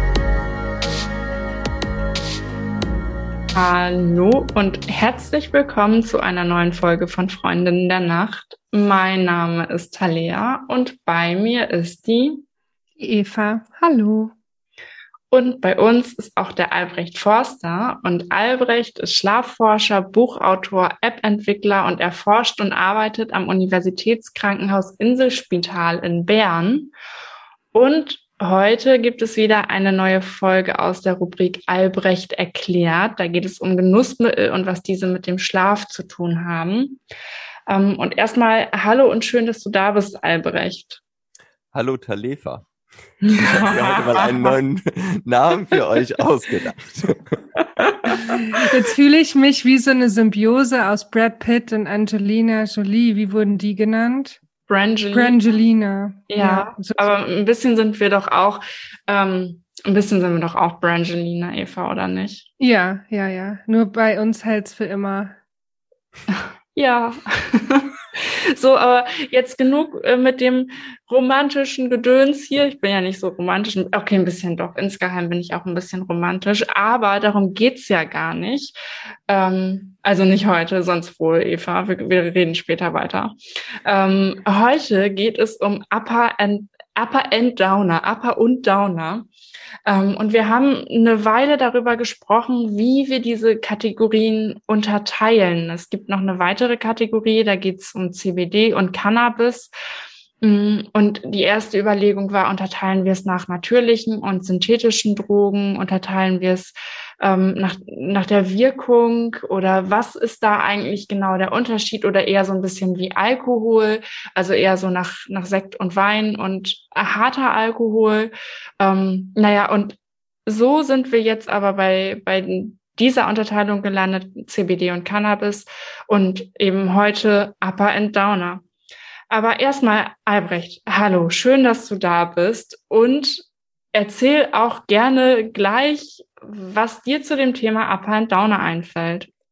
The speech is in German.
Hallo und herzlich willkommen zu einer neuen Folge von Freundinnen der Nacht. Mein Name ist Talea und bei mir ist die Eva. Hallo. Und bei uns ist auch der Albrecht Forster. Und Albrecht ist Schlafforscher, Buchautor, App-Entwickler und erforscht und arbeitet am Universitätskrankenhaus Inselspital in Bern. Und Heute gibt es wieder eine neue Folge aus der Rubrik Albrecht erklärt. Da geht es um Genussmittel und was diese mit dem Schlaf zu tun haben. Ähm, und erstmal hallo und schön, dass du da bist, Albrecht. Hallo Talefa. Ich habe mir heute mal einen neuen Namen für euch ausgedacht. Jetzt fühle ich mich wie so eine Symbiose aus Brad Pitt und Angelina Jolie. Wie wurden die genannt? Brangelina. Brangelina. Ja, ja so aber ein bisschen sind wir doch auch, ähm, ein bisschen sind wir doch auch Brangelina, Eva, oder nicht? Ja, ja, ja. Nur bei uns hält's für immer. ja. so, aber jetzt genug äh, mit dem romantischen Gedöns hier. Ich bin ja nicht so romantisch. Okay, ein bisschen doch. Insgeheim bin ich auch ein bisschen romantisch. Aber darum geht's ja gar nicht. Ähm, also nicht heute, sonst wohl, Eva. Wir, wir reden später weiter. Ähm, heute geht es um Upper and Upper and Downer, Upper und Downer. Ähm, und wir haben eine Weile darüber gesprochen, wie wir diese Kategorien unterteilen. Es gibt noch eine weitere Kategorie, da geht es um CBD und Cannabis. Mm, und die erste Überlegung war, unterteilen wir es nach natürlichen und synthetischen Drogen, unterteilen wir es ähm, nach, nach der Wirkung oder was ist da eigentlich genau der Unterschied oder eher so ein bisschen wie Alkohol, also eher so nach, nach Sekt und Wein und harter Alkohol. Ähm, naja, und so sind wir jetzt aber bei, bei dieser Unterteilung gelandet, CBD und Cannabis und eben heute Upper and Downer. Aber erstmal, Albrecht, hallo, schön, dass du da bist und erzähl auch gerne gleich, was dir zu dem Thema Upper and Downer einfällt.